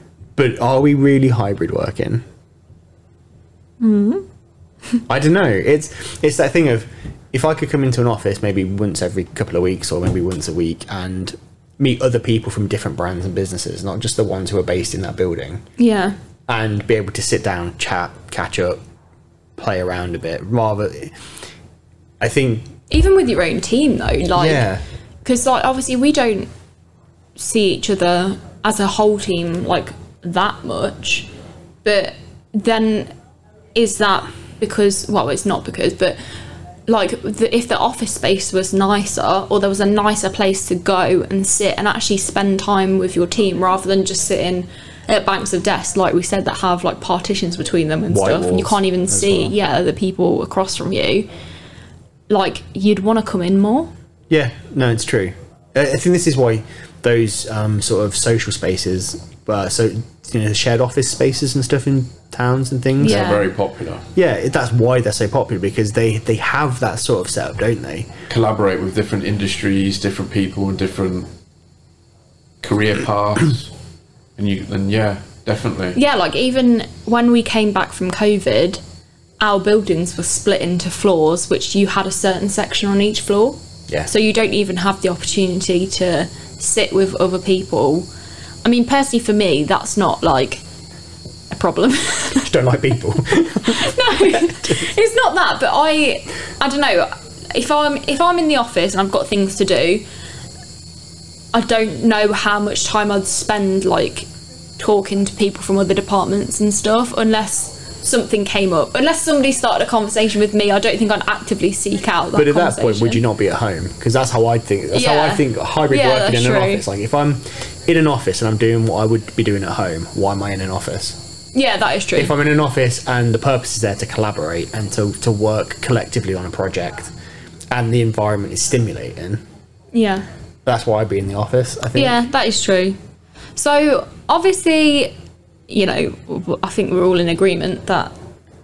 But are we really hybrid working? Hmm. I don't know. It's it's that thing of if I could come into an office maybe once every couple of weeks or maybe once a week and meet other people from different brands and businesses, not just the ones who are based in that building yeah and be able to sit down, chat, catch up, play around a bit. Rather, I think, even with your own team though like yeah, because like obviously we don't see each other as a whole team like that much but then is that because well it's not because but like the, if the office space was nicer or there was a nicer place to go and sit and actually spend time with your team rather than just sitting at banks of desks like we said that have like partitions between them and White stuff and you can't even see well. yeah the people across from you like you'd want to come in more yeah, no, it's true. I I think this is why those um, sort of social spaces, uh, so you know, shared office spaces and stuff in towns and things. Yeah. They're very popular. yeah, that's why they're so popular because they they have that sort of setup, don't they? Collaborate with different industries, different people, and different career paths. and you, and yeah, definitely. Yeah, like even when we came back from COVID, our buildings were split into floors, which you had a certain section on each floor. Yeah. So you don't even have the opportunity to sit with other people. I mean, personally, for me, that's not like a problem. Just don't like people. No, it's not that, but I, I don't know. If I'm if I'm in the office and I've got things to do, I don't know how much time I'd spend like talking to people from other departments and stuff, unless something came up. Unless somebody started a conversation with me, I don't think I'd actively seek out. That but at that point, would you not be at home? Because that's how I think. That's how I think hybrid Yeah, working in an true. office. Like if I'm in an office and I'm doing what I would be doing at home, why am I in an office? Yeah, that is true. If I'm in an office and the purpose is there to collaborate and to, to work collectively on a project and the environment is stimulating, yeah. that's why I'd be in the office, I think. Yeah, that is true. So obviously, you know, I think we're all in agreement that